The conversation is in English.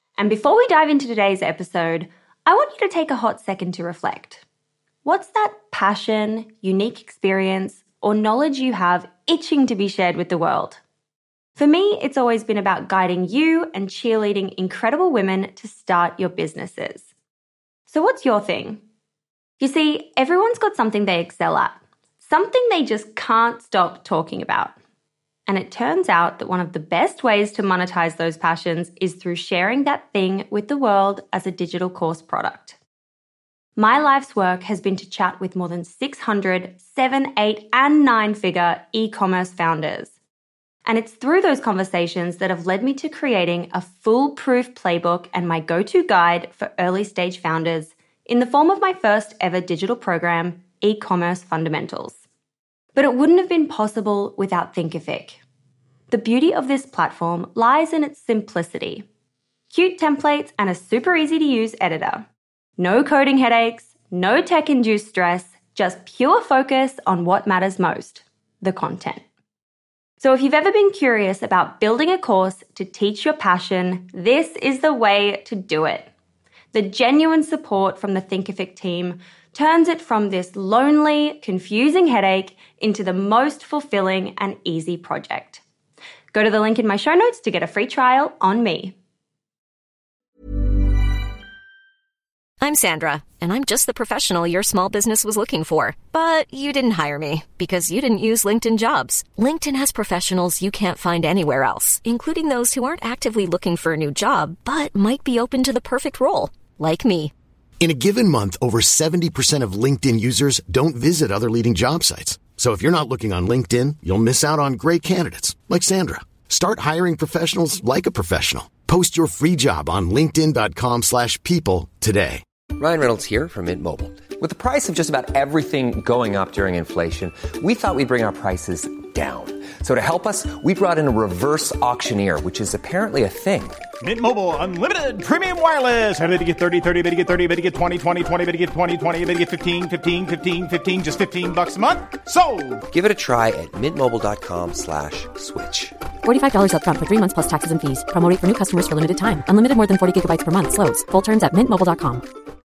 And before we dive into today's episode, I want you to take a hot second to reflect. What's that passion, unique experience, or knowledge you have itching to be shared with the world? For me, it's always been about guiding you and cheerleading incredible women to start your businesses. So, what's your thing? You see, everyone's got something they excel at, something they just can't stop talking about. And it turns out that one of the best ways to monetize those passions is through sharing that thing with the world as a digital course product. My life's work has been to chat with more than 600 seven, eight, and nine figure e commerce founders. And it's through those conversations that have led me to creating a foolproof playbook and my go to guide for early stage founders in the form of my first ever digital program, E Commerce Fundamentals. But it wouldn't have been possible without Thinkific. The beauty of this platform lies in its simplicity. Cute templates and a super easy to use editor. No coding headaches, no tech induced stress, just pure focus on what matters most the content. So, if you've ever been curious about building a course to teach your passion, this is the way to do it. The genuine support from the Thinkific team turns it from this lonely, confusing headache into the most fulfilling and easy project. Go to the link in my show notes to get a free trial on me. I'm Sandra, and I'm just the professional your small business was looking for. But you didn't hire me because you didn't use LinkedIn jobs. LinkedIn has professionals you can't find anywhere else, including those who aren't actively looking for a new job but might be open to the perfect role, like me. In a given month, over 70% of LinkedIn users don't visit other leading job sites. So if you're not looking on LinkedIn, you'll miss out on great candidates like Sandra. Start hiring professionals like a professional. Post your free job on linkedin.com/people today. Ryan Reynolds here from Mint Mobile. With the price of just about everything going up during inflation, we thought we'd bring our prices down. So to help us, we brought in a reverse auctioneer, which is apparently a thing. Mint Mobile unlimited premium wireless. Have to get 30, 30, bit to get 30, bit to get 20, 20, 20, bit to get 20, 20, bit to get 15, 15, 15, 15 just 15 bucks a month. So, Give it a try at mintmobile.com slash switch. $45 upfront for 3 months plus taxes and fees. Promo for new customers for limited time. Unlimited more than 40 gigabytes per month slows. Full terms at mintmobile.com.